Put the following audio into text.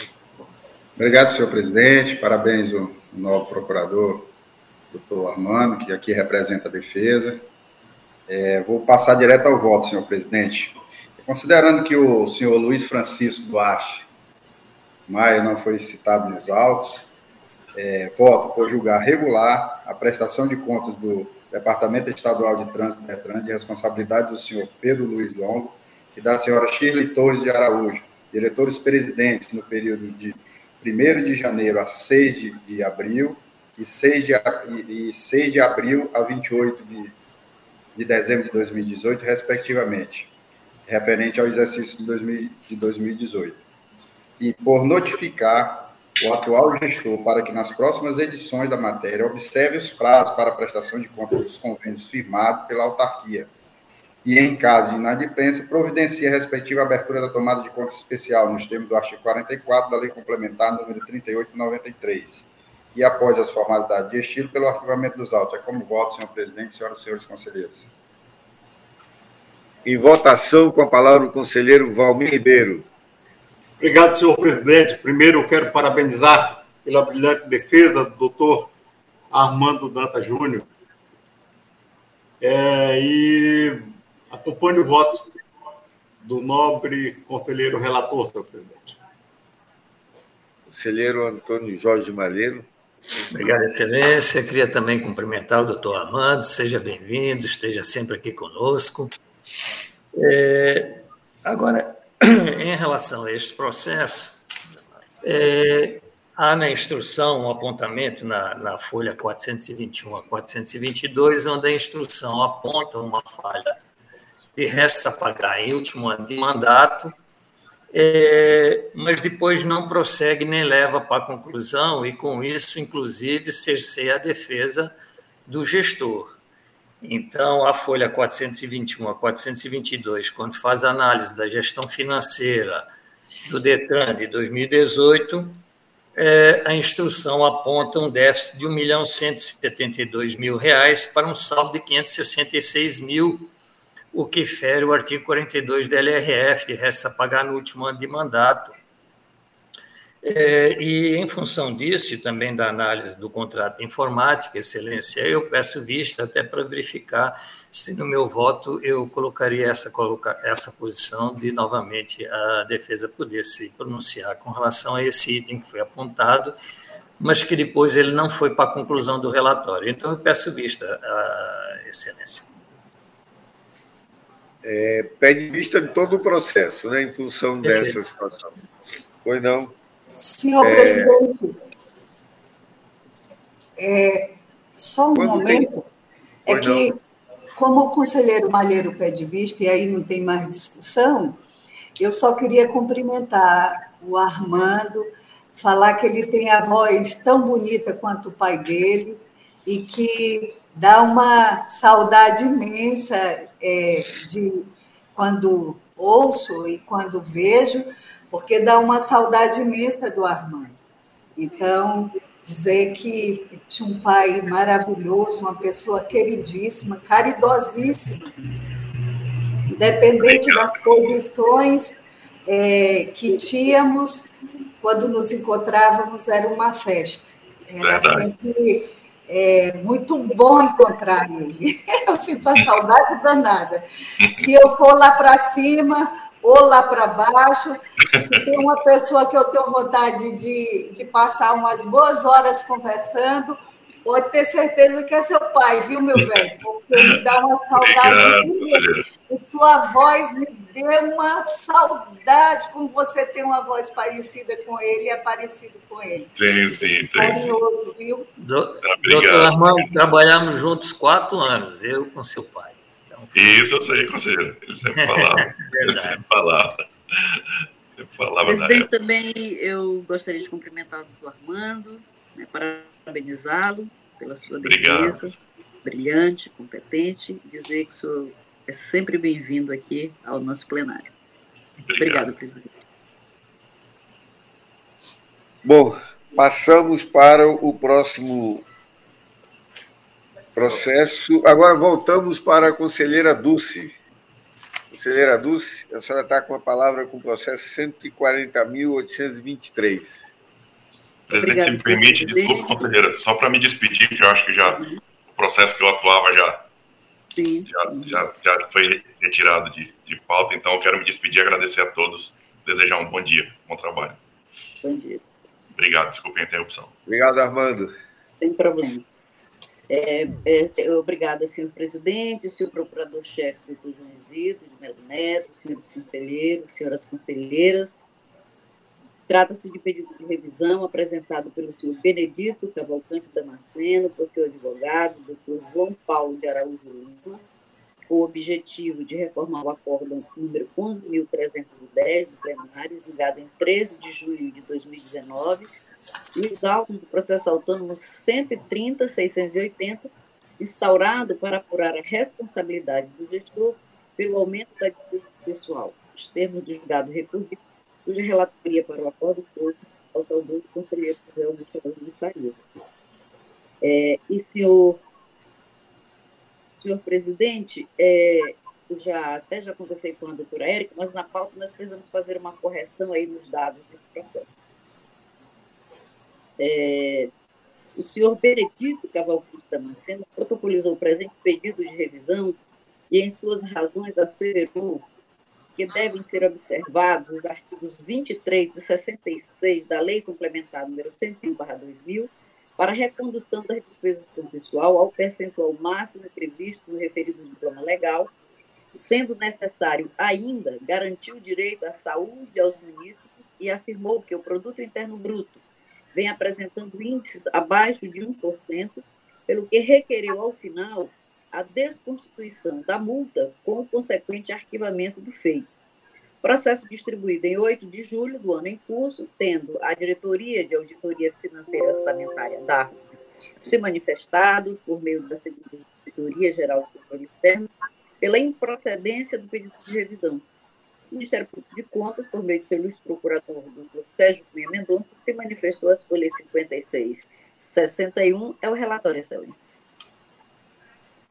Obrigado, senhor presidente. Parabéns ao novo procurador doutor Armando, que aqui representa a defesa. É, vou passar direto ao voto, senhor presidente. Considerando que o senhor Luiz Francisco Duarte Maia não foi citado nos autos. É, voto por julgar regular a prestação de contas do Departamento Estadual de Trânsito Detran de responsabilidade do senhor Pedro Luiz Longo e da senhora Shirley Torres de Araújo, diretores presidentes no período de 1 de janeiro a 6 de, de abril e 6 de, e 6 de abril a 28 de, de dezembro de 2018, respectivamente, referente ao exercício de, 2000, de 2018. E por notificar o atual gestor para que nas próximas edições da matéria observe os prazos para a prestação de contas dos convênios firmados pela autarquia e, em caso de inadimplência, providencia a respectiva abertura da tomada de contas especial nos termos do artigo 44 da Lei Complementar número 3893 e após as formalidades de estilo pelo arquivamento dos autos. É como voto, senhor presidente, senhoras e senhores conselheiros. Em votação, com a palavra o conselheiro Valmir Ribeiro. Obrigado, senhor presidente. Primeiro, eu quero parabenizar pela brilhante defesa do doutor Armando Danta Júnior. É, e acompanho o voto do nobre conselheiro relator, senhor presidente. Conselheiro Antônio Jorge Malheiro. Obrigado, Excelência. Queria também cumprimentar o doutor Armando. Seja bem-vindo, esteja sempre aqui conosco. É, agora, em relação a este processo, é, há na instrução um apontamento na, na folha 421 a 422, onde a instrução aponta uma falha de restos a pagar em último ano de mandato, é, mas depois não prossegue nem leva para a conclusão, e com isso, inclusive, cerceia a defesa do gestor. Então, a folha 421 a 422, quando faz a análise da gestão financeira do DETRAN de 2018, é, a instrução aponta um déficit de R$ 1 milhão 172 mil reais para um saldo de 566 mil, o que fere o artigo 42 da LRF, que resta pagar no último ano de mandato, é, e em função disso, e também da análise do contrato de informática, excelência, eu peço vista até para verificar se no meu voto eu colocaria essa, essa posição de novamente a defesa poder se pronunciar com relação a esse item que foi apontado, mas que depois ele não foi para a conclusão do relatório. Então eu peço vista, a excelência. É, pede vista de todo o processo, né, em função dessa situação. Foi não? Senhor é... presidente, é, só um Quando momento. Tem... É que, como o conselheiro Malheiro pede vista, e aí não tem mais discussão, eu só queria cumprimentar o Armando, falar que ele tem a voz tão bonita quanto o pai dele e que dá uma saudade imensa é, de quando ouço e quando vejo porque dá uma saudade imensa do Armando. Então, dizer que tinha um pai maravilhoso, uma pessoa queridíssima, caridosíssima, independente das posições é, que tínhamos, quando nos encontrávamos, era uma festa. Era Verdade. sempre é, muito bom encontrar ele. Eu sinto a saudade danada. Se eu for lá para cima, ou lá para baixo. Se tem uma pessoa que eu tenho vontade de, de passar umas boas horas conversando, pode ter certeza que é seu pai, viu, meu velho? Porque me dá uma saudade. E sua voz me deu uma saudade, como você tem uma voz parecida com ele, é parecido com ele. Tem sim, tem. Carinhoso, viu? Doutor Armando, trabalhamos juntos quatro anos, eu com seu pai. Isso eu sei, conselheiro. Ele sempre falava. ele sempre falava. Sempre falava Presidente, também eu gostaria de cumprimentar o Armando, né, parabenizá-lo pela sua Obrigado. defesa brilhante, competente, dizer que o senhor é sempre bem-vindo aqui ao nosso plenário. Obrigado, Obrigado presidente. Bom, passamos para o próximo Processo. Agora voltamos para a conselheira Dulce. Conselheira Dulce, a senhora está com a palavra com o processo 140.823. Presidente, se me permite, desculpe, conselheira, só para me despedir, que eu acho que já o processo que eu atuava já, já, já, já, foi retirado de, de pauta, então eu quero me despedir, agradecer a todos, desejar um bom dia, bom trabalho. Bom dia. Obrigado, desculpe a interrupção. Obrigado, Armando. Sem problema. É, é, obrigada, senhor presidente, senhor procurador-chefe do Isidro, de Melo Neto, senhores conselheiros, senhoras conselheiras. Trata-se de pedido de revisão apresentado pelo senhor Benedito Cavalcante Damasceno, por seu advogado, doutor João Paulo de Araújo Lima, com o objetivo de reformar o acórdão número 11.310 do plenário, julgado em 13 de junho de 2019, e os do processo autônomo 130.680, instaurado para apurar a responsabilidade do gestor pelo aumento da despesa pessoal. Os termos do julgado recorrido, cuja relatoria para o acordo foi ao saudoso conselheiro José Augusto de Faria. É, e, senhor, senhor presidente, é, já, até já conversei com a doutora Érica, mas na pauta nós precisamos fazer uma correção aí nos dados desse processo é, o senhor Benedito Cavalcante Damasceno protocolizou o presente pedido de revisão e, em suas razões, asseverou que devem ser observados os artigos 23 e 66 da Lei Complementar número 101/2000 para a recondução das despesas com pessoal ao percentual máximo previsto no referido diploma legal, sendo necessário ainda garantir o direito à saúde aos munícipes e afirmou que o produto interno bruto vem apresentando índices abaixo de 1%, pelo que requereu, ao final, a desconstituição da multa com o consequente arquivamento do feito. Processo distribuído em 8 de julho do ano em curso, tendo a Diretoria de Auditoria Financeira Orçamentária da se manifestado, por meio da Secretaria Geral do Controle Externo, pela improcedência do pedido de revisão, o Ministério Público de Contas, por meio do seu ilustre procurador, doutor Sérgio Cunha Mendonça, se manifestou às folhas 56 61, é o relatório, excelência.